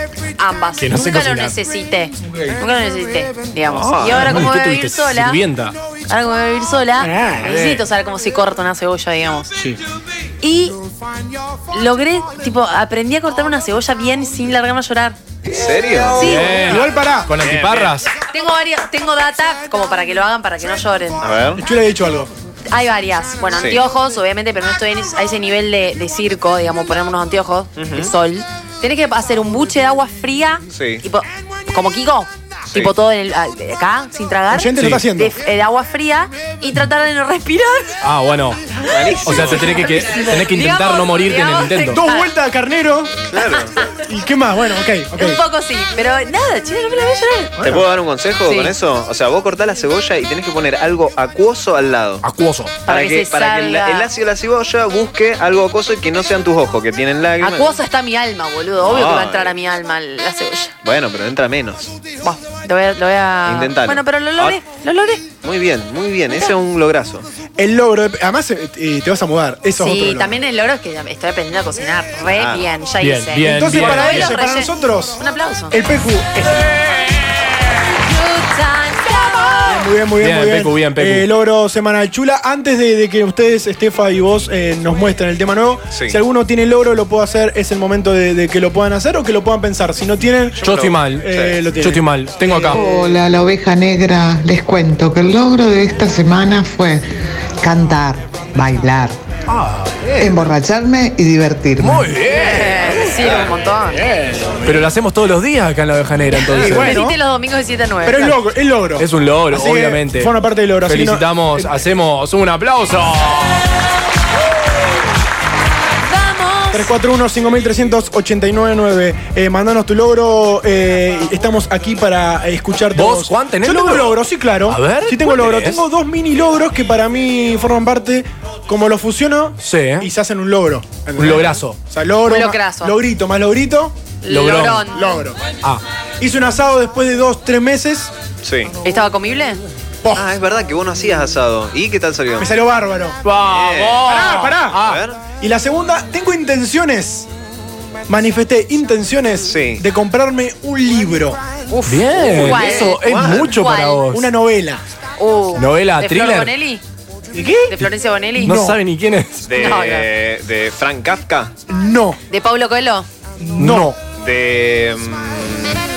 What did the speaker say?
Ambas. Que no sé Nunca lo cocinar. necesité. Nunca lo necesité, digamos. Ah, y ahora ¿y como qué voy a vivir tuviste, sola. sirvienta? Ahora como voy a vivir sola, Ah, necesito saber cómo se corta una cebolla, digamos. Sí. Y logré, tipo, aprendí a cortar una cebolla bien sin largarme a llorar. ¿En serio? Sí. Bien. Igual pará. ¿Con antiparras? Tengo varias, tengo data como para que lo hagan para que no lloren. A ver. Yo le he dicho algo. Hay varias. Bueno, Sí. anteojos, obviamente, pero no estoy en es- a ese nivel de, de circo, digamos, ponerme unos anteojos de sol. Tenés que hacer un buche de agua fría, Sí. tipo, como Kiko, tipo todo en el- a- de acá, sin tragar. El oyente lo está haciendo. De, eh, de agua fría y tratar de no respirar. Ah, bueno. O sea, te tenés que, que- tenés que intentar Digamos, no morirte en el digamos, intento. Dos vueltas de carnero. Claro. ¿Y qué más? Bueno, ok, ok. Un poco sí, pero nada, chile, no me la voy a llorar. ¿Te puedo dar un consejo Sí. con eso? O sea, vos cortás la cebolla y tenés que poner algo acuoso al lado. Acuoso. Para que que, se para que el, salga. el ácido de la cebolla busque algo acuoso y que no sean tus ojos, que tienen lágrimas. Acuosa está mi alma, boludo. Obvio que va a Ay. entrar a mi alma la cebolla. Bueno, pero entra menos. Buah, lo voy a. Lo voy a... Intentalo. Ah. Bueno, pero lo logré, lo logré. Muy bien, muy bien. Ese es un lograzo. El logro. de- además, eh, eh, te vas a mudar. Eso es otro Sí, logro. también el logro es que estoy aprendiendo a cocinar re Ah. bien, ya Bien, hice. bien, Entonces, bien, para bien. Los ella, para rellenos. nosotros. Un aplauso. El PQ. Muy bien, muy bien, Bien, muy bien. Pecu, bien, Pecu. Eh, logro semanal chula. Antes de, de que ustedes, Estefa y vos, eh, nos muestren el tema nuevo, Sí. si alguno tiene logro, lo puedo hacer. Es el momento de, de que lo puedan hacer o que lo puedan pensar. Si no tienen. Yo estoy mal. eh, lo tienen. Yo estoy mal. Tengo acá. Hola, la oveja negra. Les cuento que el logro de esta semana fue cantar, bailar, emborracharme y divertirme. Ah, Muy bien. Eh, Sí, un montón. Pero lo hacemos todos los días acá en la ovejanera, entonces. Lo hiciste los domingos de 7 a 9. Pero es logro, es logro. Es un logro, Así que obviamente. forma parte del logro, así que no- Felicitamos, hacemos un aplauso. 341-5389-9. Eh, mandanos tu logro. eh, estamos aquí para escuchar todos. ¿Vos, Juan, tenés Yo tengo logro? logro, sí, claro. A ver, Sí, tengo ¿cuál logro. tenés? Tengo dos mini logros que para mí forman parte. Como los fusiono y se hacen un logro. Un lograzo. O sea, logro. Un ma- locrazo. Logrito, más logrito. Logrón. Logrón. Logro. Ah. Hice un asado después de dos, tres meses. Sí. ¿Estaba comible? Ah, es verdad que vos no hacías asado. ¿Y qué tal salió? Me salió bárbaro. Vamos. Ah, Pará, pará. A ver. Y la segunda, tengo intenciones. Manifesté intenciones de comprarme un libro. Uf. Bien, ¿Cuál? eso es ¿Cuál? mucho ¿Cuál? para vos. Una novela. Uh, Novela, ¿De thriller. Flor Bonelli? ¿De qué? ¿De Florencia Bonelli? No, sabe ni quién es. De, No, no. de Frank Kafka. No. ¿De Pablo Coelho? No. De. mm,